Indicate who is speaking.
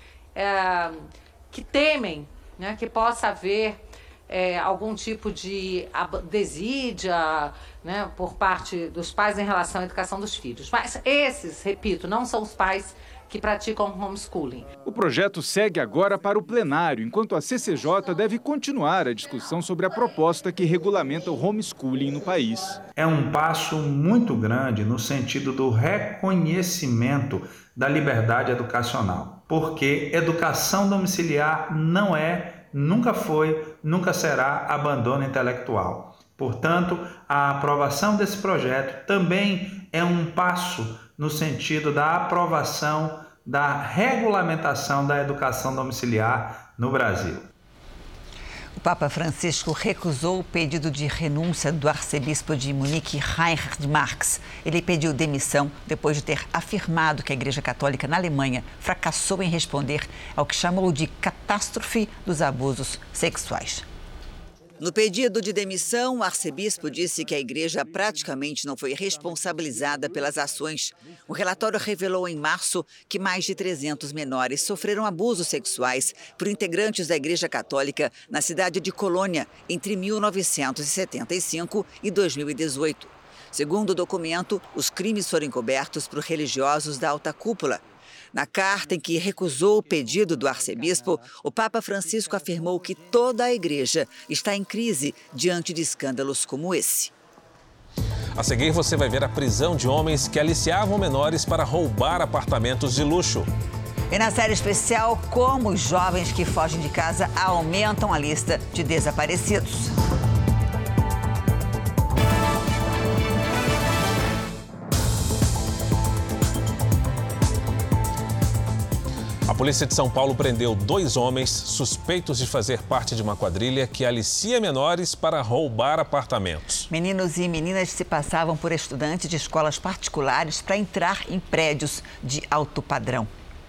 Speaker 1: é, que temem né, que possa haver é, algum tipo de desídia né, por parte dos pais em relação à educação dos filhos. Mas esses, repito, não são os pais que praticam homeschooling.
Speaker 2: O projeto segue agora para o plenário, enquanto a CCJ deve continuar a discussão sobre a proposta que regulamenta o homeschooling no país.
Speaker 3: É um passo muito grande no sentido do reconhecimento da liberdade educacional, porque educação domiciliar não é, nunca foi, nunca será abandono intelectual. Portanto, a aprovação desse projeto também é um passo no sentido da aprovação da regulamentação da educação domiciliar no Brasil.
Speaker 4: O Papa Francisco recusou o pedido de renúncia do arcebispo de Munique, Reinhard Marx. Ele pediu demissão depois de ter afirmado que a Igreja Católica na Alemanha fracassou em responder ao que chamou de catástrofe dos abusos sexuais. No pedido de demissão, o arcebispo disse que a igreja praticamente não foi responsabilizada pelas ações. O relatório revelou em março que mais de 300 menores sofreram abusos sexuais por integrantes da Igreja Católica na cidade de Colônia entre 1975 e 2018. Segundo o documento, os crimes foram encobertos por religiosos da alta cúpula. Na carta em que recusou o pedido do arcebispo, o Papa Francisco afirmou que toda a igreja está em crise diante de escândalos como esse.
Speaker 5: A seguir, você vai ver a prisão de homens que aliciavam menores para roubar apartamentos de luxo.
Speaker 4: E na série especial, como os jovens que fogem de casa aumentam a lista de desaparecidos.
Speaker 5: Polícia de São Paulo prendeu dois homens suspeitos de fazer parte de uma quadrilha que alicia menores para roubar apartamentos.
Speaker 4: Meninos e meninas se passavam por estudantes de escolas particulares para entrar em prédios de alto padrão.